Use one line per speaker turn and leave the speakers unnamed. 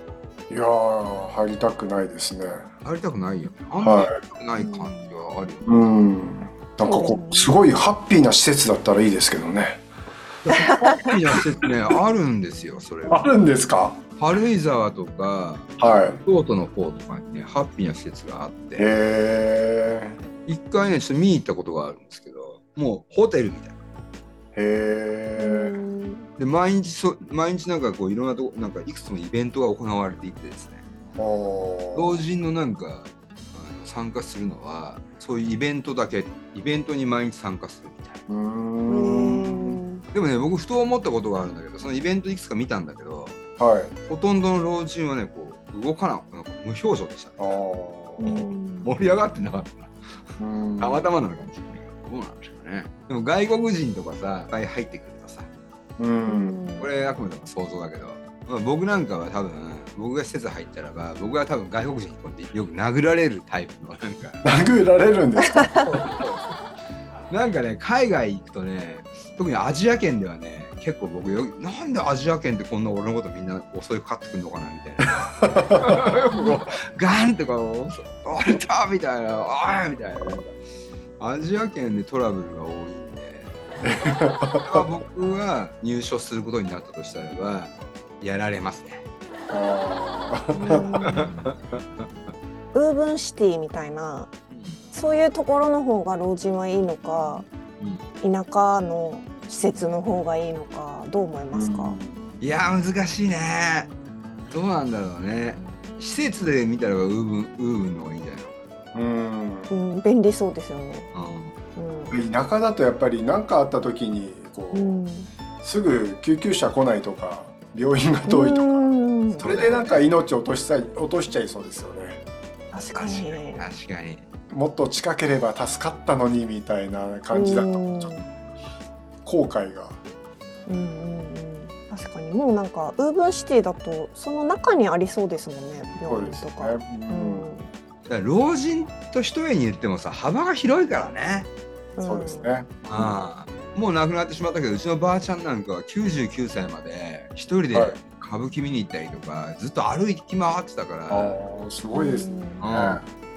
いやー入りたくないですね。
入りたくないよねあんまり入りたくない感じはあるよね、
うん。なんかこうすごいハッピーな施設だったらいいですけどね。
ハッピーな施設ねあるんですよそれ
あ
は
るんですか。
軽井沢とか
はい。
京都の方とかにねハッピーな施設があって
へ
一回ねちょっと見に行ったことがあるんですけどもうホテルみたいな
え。へ
で毎日そ毎日なんかこういろんなとこなんかいくつもイベントが行われていてですね
え。お
老
ー
人のなんかあの参加するのはそういうイベントだけイベントに毎日参加するみたいう
ー。
うんん
なでもね僕ふと思ったことがあるんだけどそのイベントいくつか見たんだけど
はい。
ほとんどの老人はねこう動かななんか無表情でしたね
あー
うん
盛り上がってなかったな
うん
たまたまなのかもしれないけどどうなんでしょうねでも外国人とかさいっぱい入ってくるとさ
うん
これあくまでも想像だけど、まあ、僕なんかは多分僕が施設入ったらば僕は多分外国人にこうやってよく殴られるタイプのなんか
殴られるんですか
なんかね海外行くとね特にアジア圏ではね結構僕よなんでアジア圏ってこんな俺のことみんな襲いかかってくんのかなみたいなよくこうガンとか襲われたみたいなああみたいななんかアジア圏でトラブルが多いんでこれは僕は入所することになったとしたらばやられますね
あー
ウーブンシティみたいなそういうところの方が老人はいいのか
うん
田舎の施設の方がいいのかどう思いますか、
いやー難しいねどうなんだろうね施設で見たらばウーブンウーブンの方がいいんじゃないの
うん
うん便利そうですよね、
田舎だとやっぱり何かあった時にこ
う
う、
んうん、
すぐ救急車来ないとか病院が遠いとか、
うん
それでなんか命を落としさい落としちゃいそうですよね
確か
確
に
かに確かに
もっと近ければ助かったのにみたいな感じだ
う
と
ん
ちょっと後悔が
うんうんうん確かにもうなんかウーブンシティだとその中にありそうですもんね
そう
病院
です
と
ね
か。う
うん
ん
だから老人と一重に言ってもさ幅が広いからね、
そうです。ね
ああもう亡くなってしまったけどうちのばあちゃんなんかは99歳まで一人で
はい
歌舞伎見に行ったりとか、ずっと歩き回ってたか
あ
ら
ーすごいですね
うん
ああ